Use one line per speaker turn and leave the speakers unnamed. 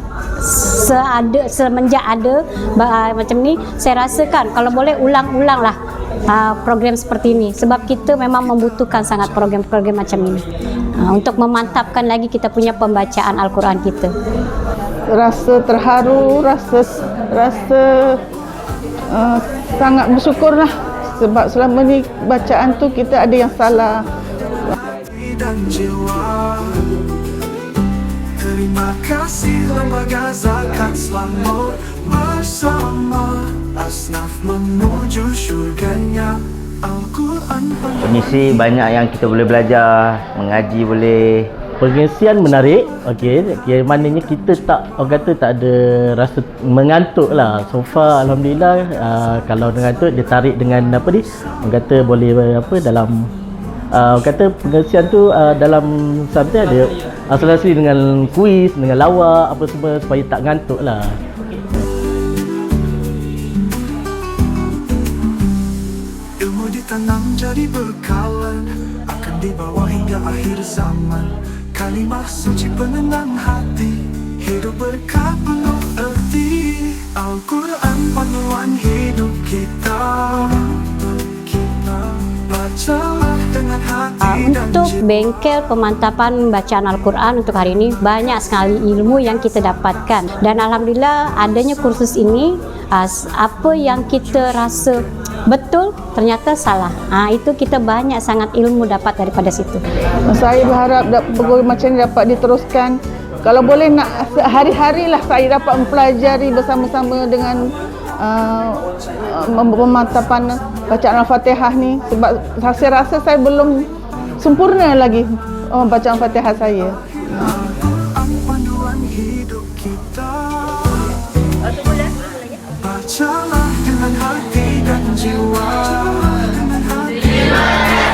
seada semenjak ada uh, macam ni saya rasakan kalau boleh ulang-ulang lah uh, program seperti ini. Sebab kita memang membutuhkan sangat program-program macam ini. Uh, untuk memantapkan lagi kita punya pembacaan Al-Quran kita.
Rasa terharu, rasa rasa uh, sangat bersyukurlah. Sebab selama ni bacaan tu kita ada yang salah.
hati dan jiwa. Terima kasih Lembaga Zakat Selangor Bersama Asnaf menuju syurganya. Al-Quran
Misi banyak yang kita boleh belajar, mengaji boleh.
pengisian menarik. Okey okay, maknanya kita tak orang kata tak ada rasa mengantuk lah. So far alhamdulillah uh, kalau mengantuk dia tarik dengan apa ni? Orang kata boleh apa dalam uh, orang kata pengisian tu uh, dalam sampai ada asal-asli dengan kuis dengan lawak apa semua supaya tak ngantuk lah
Ilmu ditanam jadi bekalan Akan dibawa hingga akhir zaman. Kalimah suci penenang hati Hidup berkat penuh erti. Al-Quran panduan hidup kita. Dan
untuk bengkel pemantapan bacaan Al-Quran untuk hari ini banyak sekali ilmu yang kita dapatkan. Dan Alhamdulillah adanya kursus ini s- apa yang kita rasa betul ternyata salah. Uh, itu kita banyak sangat ilmu dapat daripada situ.
Saya berharap program macam ni dapat diteruskan. Kalau boleh nak hari-hari lah saya dapat mempelajari bersama-sama dengan uh, pemantapan bacaan Al-Fatihah ni. Sebab saya rasa saya belum sempurna lagi uh, bacaan Al-Fatihah saya.
Al-Quran panduan hidup kita Baca you are.